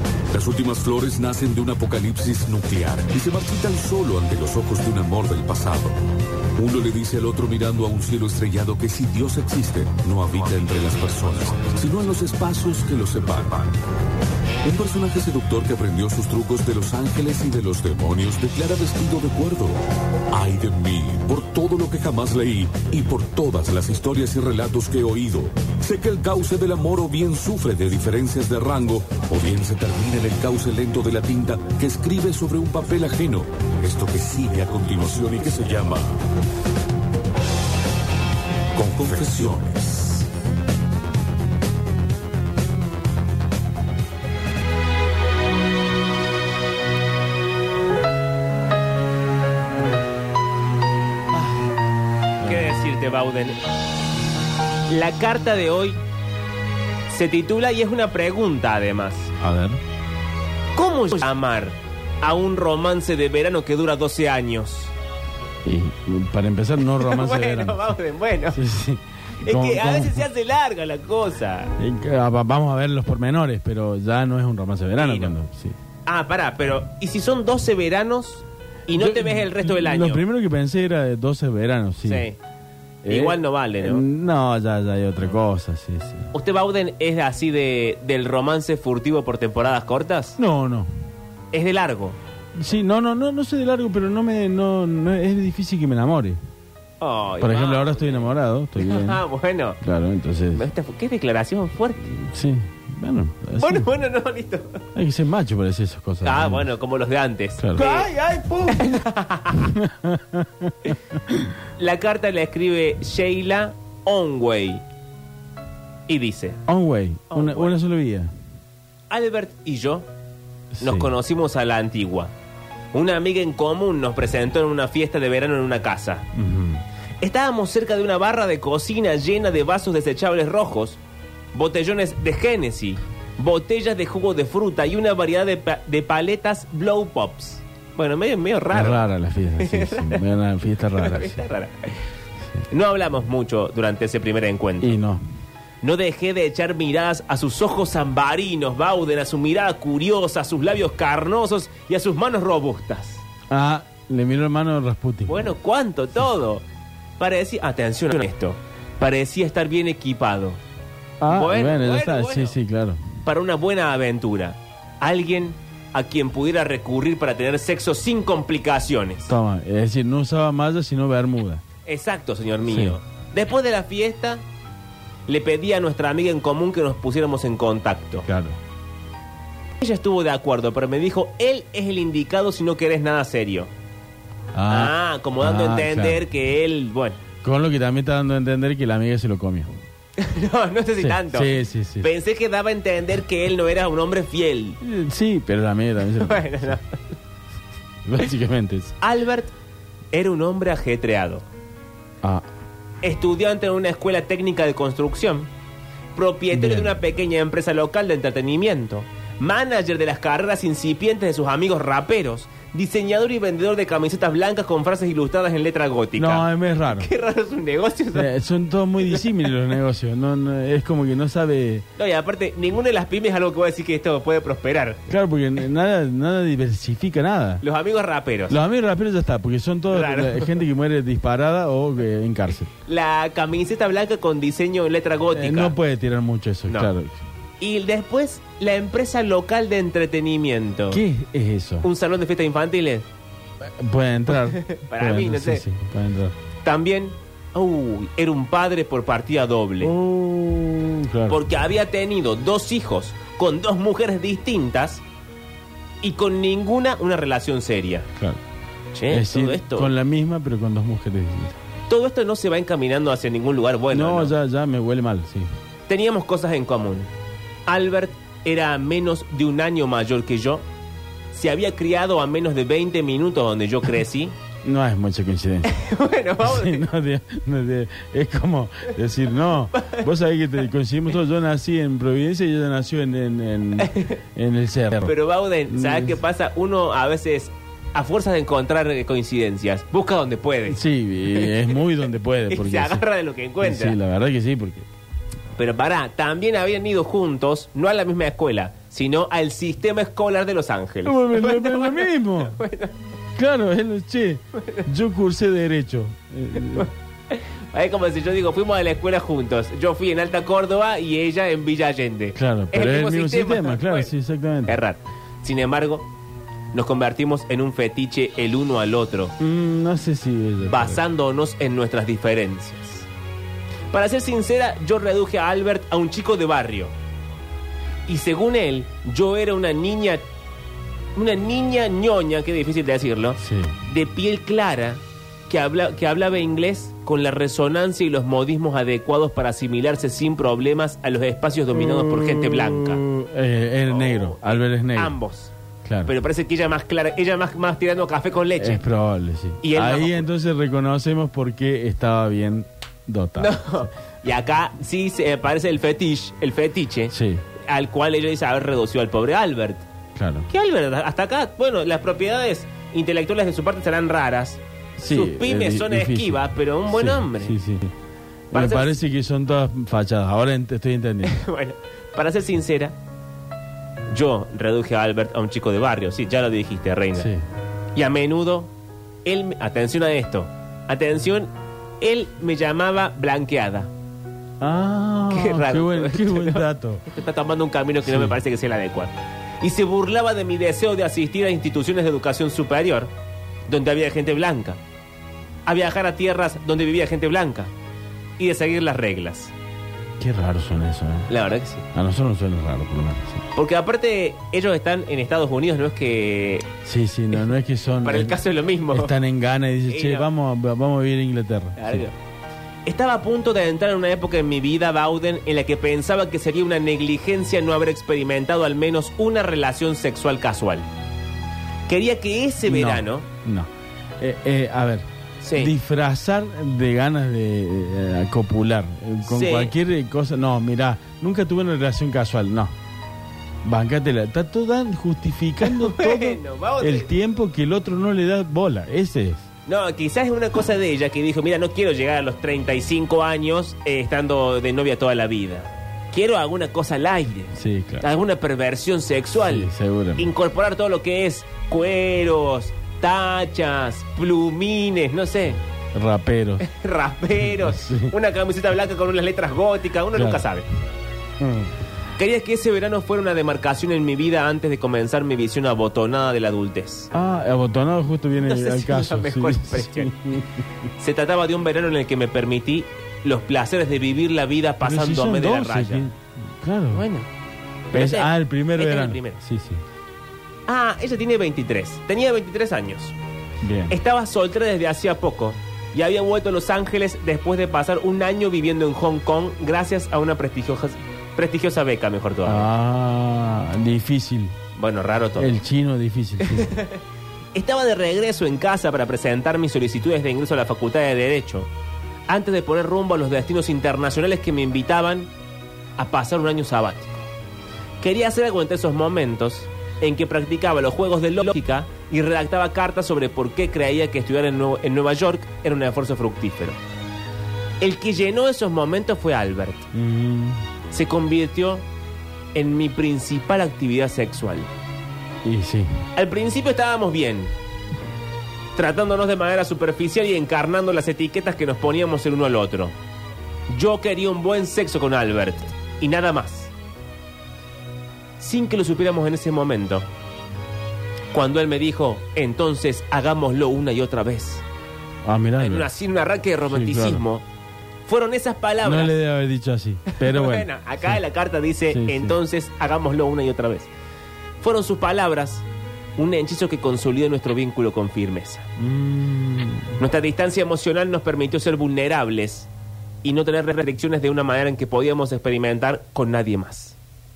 Las últimas flores nacen de un apocalipsis nuclear y se marchitan solo ante los ojos de un amor del pasado. Uno le dice al otro mirando a un cielo estrellado que si Dios existe, no habita entre las personas, sino en los espacios que los separan. Un personaje seductor que aprendió sus trucos de los ángeles y de los demonios declara vestido de cuerdo. Ay de mí, por todo lo que jamás leí y por todas las historias y relatos que he oído. Sé que el cauce del amor o bien sufre de diferencias de rango o bien se termina en el cauce lento de la tinta que escribe sobre un papel ajeno. Esto que sigue a continuación y que se llama Confesiones. ¿Qué decirte, Bauden? La carta de hoy se titula y es una pregunta además. A ver. ¿Cómo llamar a un romance de verano que dura 12 años? Y, para empezar, no romance bueno, de verano. Bauden, bueno. Sí, sí. Es Como- que a como- veces se hace larga la cosa. Eh, que, ah, va- Vamos a ver los pormenores, pero ya no es un romance de verano. Sí, no. cuando- sí. Ah, pará, pero ¿y si son 12 veranos y no Yo- te ves el resto del año? Lo primero que pensé era de 12 veranos, sí. sí. Eh, Igual no vale, ¿no? eh, No, ya, ya hay otra cosa, sí, sí. ¿Usted, Bauden, es así de, del romance furtivo por temporadas cortas? No, no. Es de largo. Sí, no, no, no, no sé de largo, pero no me, no, no- es difícil que me enamore. Ay, Por ejemplo, Bauden. ahora estoy enamorado, estoy bien. Ah, bueno. Claro, entonces, Esta fue- qué declaración fuerte. Ah, sí, bueno, así. Bueno, bueno, no, listo. hay que ser macho para decir esas cosas. Ah, ¿no? bueno, como los de antes. Claro. Eh, ay, pum! la carta la escribe Sheila Onway. Y dice, On way, On una, way. una sola vía. Albert y yo nos Sí. conocimos a la antigua. Una amiga en común nos presentó en una fiesta de verano en una casa. Ujú. Estábamos cerca de una barra de cocina llena de vasos desechables rojos, botellones de Genesis, botellas de jugo de fruta y una variedad de, pa- de paletas Blow Pops. Bueno, medio, medio Es raro. rara la fiesta, sí, sí. Una fiesta rara. sí. Está rara. No hablamos mucho durante ese primer encuentro. Y no. No dejé de echar miradas a sus ojos zambarinos, Bauden, a su mirada curiosa, a sus labios carnosos y a sus manos robustas. Ah, le miró el mano a Rasputin. Bueno, cuánto todo. Parecía, atención a esto, parecía estar bien equipado ah, bueno, bueno, ya bueno, está. bueno. Sí, sí, claro. para una buena aventura. Alguien a quien pudiera recurrir para tener sexo sin complicaciones. Toma, es decir, no usaba malla sino bermuda. Exacto, señor mío. Sí. Después de la fiesta, le pedí a nuestra amiga en común que nos pusiéramos en contacto. Claro. Ella estuvo de acuerdo, pero me dijo, él es el indicado si no querés nada serio. Ah, como dando ah, a entender claro. que él, bueno, Con lo que también está dando a entender que la amiga se lo comió. no, no sé si Sí, tanto. sí, sí, sí. Pensé que daba a entender que él no era un hombre fiel. Eh, Sí, pero la amiga también se lo comió. Bueno, no. Básicamente es. Albert era un hombre ajetreado. Ah, estudiante en una escuela técnica de construcción, propietario Bien. de una pequeña empresa local de entretenimiento, manager de las carreras incipientes de sus amigos raperos, diseñador y vendedor de camisetas blancas con frases ilustradas en letra gótica. no, em- es más raro. Qué raro es un negocio. eso. Eh, son todos muy disímiles los negocios. No, no, es como que no sabe. No, y aparte, ninguna de las pymes es algo que voy a decir que esto puede prosperar. Claro, porque n- nada, nada diversifica nada. Los amigos raperos. Los amigos raperos ya está, porque son todos Claro. eh, gente que muere disparada o eh, en cárcel. La camiseta blanca con diseño en letra gótica. Eh, no puede tirar mucho eso, No. claro. Y después, la empresa local de entretenimiento. ¿Qué es eso? Un salón de fiestas infantiles. Puede entrar. Para mí, no sí, sé. sí, puede entrar. También, uy, era un padre por partida doble. Oh. Uh, claro. Porque había tenido dos hijos con dos mujeres distintas y con ninguna una relación seria. claro. Che, es decir, todo esto. con la misma, pero con dos mujeres distintas. Todo esto no se va encaminando hacia ningún lugar bueno. no, ¿no? Ya, ya me huele mal, sí. Teníamos cosas en común. Albert era menos de un año mayor que yo. Se había criado a menos de 20 minutos donde yo crecí. No es mucha coincidencia. bueno, vamos. Sí, no, de- no, de- es como decir, no, vos sabés que te coincidimos todos. Yo nací en Providencia y ella nació en, en, en- en el cerro. Pero Bauden, ¿sabes Mm. qué pasa? Uno a veces, a fuerza de encontrar eh, coincidencias, busca donde puede. Sí, y es muy donde puede. y Porque se sí. agarra de lo que encuentra. Sí, la verdad que sí, porque Pero pará, también habían ido juntos, no a la misma escuela, sino al sistema escolar de Los Ángeles. No, me- me- me- lo mismo. Claro, él, che, yo cursé Derecho. Eh, Es como si yo digo, fuimos a la escuela juntos. Yo fui en Alta Córdoba y ella en Villa Allende. Claro, pero es el mismo sistema, claro, sí, exactamente. Errar. Sin embargo, nos convertimos en un fetiche el uno al otro, mm, no sé si... es- basándonos en nuestras diferencias. Para ser sincera, yo reduje a Albert a un chico de barrio. Y según él, yo era una niña, una niña ñoña, qué difícil de decirlo, Sí. de piel clara que, habla- que hablaba inglés con la resonancia y los modismos adecuados para asimilarse sin problemas a los espacios dominados por gente blanca. Oh, Uh, eh, es negro, Albert es negro. Ambos. Claro. Pero parece que ella más clara, ella más, más tirando café con leche. Es probable, sí. Y él Ahí bajo. entonces reconocemos por qué estaba bien dotado. No. Y acá sí se aparece el fetiche, el fetiche, Sí, al cual ella dice haber reducido al pobre Albert. claro. Que Albert, hasta acá, bueno, las propiedades intelectuales de su parte serán raras. Sí, Sus pymes es di- son difícil. esquivas, pero un buen Sí, hombre. Sí, sí. Para Me ser- parece que son todas fachadas. Ahora ent- estoy entendiendo. Bueno, para ser sincera, yo reduje a Albert a un chico de barrio, sí, ya lo dijiste, Reina. Sí. Y a menudo, él, me- atención a esto, atención, él me llamaba blanqueada. Ah, Qué qué, raro. buen, qué buen dato. Este Está tomando un camino que no Sí. me parece que sea el adecuado. Y se burlaba de mi deseo de asistir a instituciones de educación superior, donde había gente blanca, a viajar a tierras donde vivía gente blanca, y de seguir las reglas. Qué raro son eso, ¿eh? La verdad que sí. A nosotros nos suena raro, por lo menos. sí. Porque aparte, ellos están en Estados Unidos, no es que... Sí, sí, no, no es que son. Para el eh, caso es lo mismo. Están en gana y Y dicen, che, no. vamos, a- vamos a vivir a Inglaterra. Claro. Sí. Estaba a punto de entrar en una época en mi vida, Bowden, en la que pensaba que sería una negligencia no haber experimentado al menos una relación sexual casual. Quería que ese No, Este verano... No. Eh, eh, a ver. Sí. Disfrazar de ganas de eh, copular. eh, con Sí. cualquier eh, cosa. No, mirá, nunca tuve una relación casual, no. Bancátela. Está todo dan- justificando Bueno, todo vamos el a- tiempo que el otro no le da bola. Ese es. No, quizás es una cosa de ella que dijo, mira, no quiero llegar a los 35 años eh, estando de novia toda la vida. Quiero alguna cosa al aire. Sí, claro. Alguna perversión sexual. Sí, seguramente. Incorporar todo lo que es cueros, tachas, plumines, no sé, Rapero. raperos, Sí. una camiseta blanca con unas letras góticas, uno Claro. nunca sabe. Mm. Quería que ese verano fuera una demarcación en mi vida antes de comenzar mi visión abotonada de la adultez. Ah, abotonado justo viene No sé si al es la caso. mejor expresión. Se trataba de un verano en el que me permití los placeres de vivir la vida Pero si pasándome son de la 12, raya. que- Claro. Bueno. Es- este- ah, el primer este es el verano. primero. Sí, sí. Ah, ella tiene 23. Tenía 23 años. Bien. Estaba soltera desde hacía poco y había vuelto a Los Ángeles después de pasar un año viviendo en Hong Kong gracias a una prestigiosa, prestigiosa beca, mejor todavía. Ah, difícil. Bueno, raro todo. El chino difícil. sí. Estaba de regreso en casa para presentar mis solicitudes de ingreso a la Facultad de Derecho, antes de poner rumbo a los destinos internacionales que me invitaban a pasar un año sabático. Quería hacer algo entre esos momentos en que practicaba los juegos de lógica y redactaba cartas sobre por qué creía que estudiar en, Nue- en Nueva York era un esfuerzo fructífero. El que llenó esos momentos fue Albert. Mm, Se convirtió en mi principal actividad sexual. y sí. Al principio estábamos bien, tratándonos de manera superficial y encarnando las etiquetas que nos poníamos el uno al otro. Yo quería un buen sexo con Albert, y nada más. Sin que lo supiéramos en ese momento. Cuando él me dijo, entonces hagámoslo una y otra vez. Ah, mirá. En una, sin un arranque de romanticismo. Fueron esas palabras. No le debe haber dicho así. Pero bueno. acá Sí. la carta dice, Sí, sí. entonces hagámoslo una y otra vez. Fueron sus palabras un hechizo que consolidó nuestro vínculo con firmeza. Mm, Nuestra distancia emocional nos permitió ser vulnerables y no tener restricciones de una manera en que podíamos experimentar con nadie más.